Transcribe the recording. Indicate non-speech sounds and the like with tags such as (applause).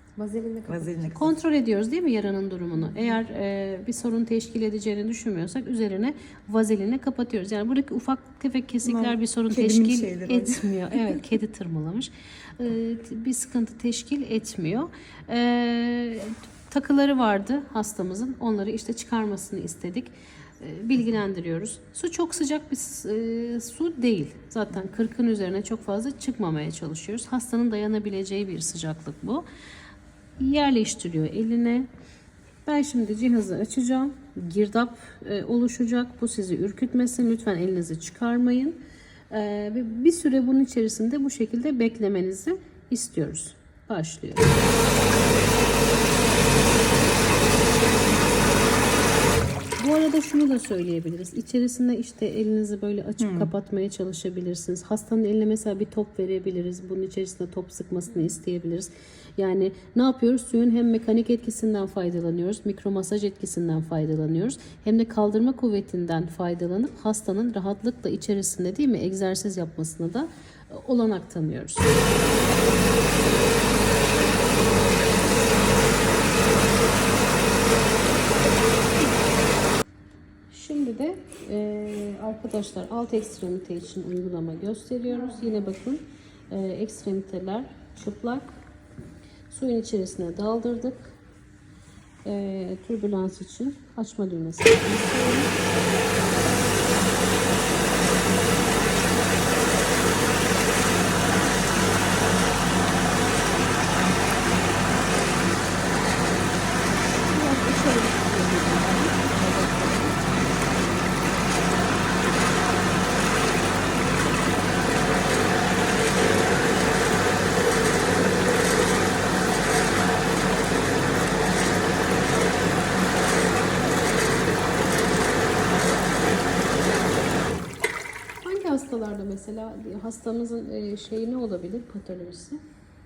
Vazelinle kapat. Vazeline Kontrol ediyoruz değil mi yaranın durumunu? Eğer e, bir sorun teşkil edeceğini düşünmüyorsak üzerine vazelinle kapatıyoruz. Yani buradaki ufak tefek kesikler Bunlar bir sorun teşkil etmiyor. (laughs) Evet kedi tırmalamış. E, bir sıkıntı teşkil etmiyor. E, takıları vardı hastamızın. Onları işte çıkarmasını istedik. E, bilgilendiriyoruz. Su çok sıcak bir e, su değil. Zaten 40'ın üzerine çok fazla çıkmamaya çalışıyoruz. Hastanın dayanabileceği bir sıcaklık bu yerleştiriyor eline. Ben şimdi cihazı açacağım. Girdap e, oluşacak. Bu sizi ürkütmesin. Lütfen elinizi çıkarmayın. E, bir süre bunun içerisinde bu şekilde beklemenizi istiyoruz. Başlıyor. Arada şunu da söyleyebiliriz. İçerisinde işte elinizi böyle açıp kapatmaya çalışabilirsiniz. Hastanın eline mesela bir top verebiliriz. Bunun içerisinde top sıkmasını isteyebiliriz. Yani ne yapıyoruz? Suyun hem mekanik etkisinden faydalanıyoruz, mikromasaj etkisinden faydalanıyoruz. Hem de kaldırma kuvvetinden faydalanıp hastanın rahatlıkla içerisinde değil mi egzersiz yapmasına da e, olanak tanıyoruz. Şimdi de e, arkadaşlar alt ekstremite için uygulama gösteriyoruz. Yine bakın e, ekstremiteler çıplak. Suyun içerisine daldırdık. E, türbülans için açma düğmesi. Buralarda mesela hastamızın e, şeyi ne olabilir patolojisi?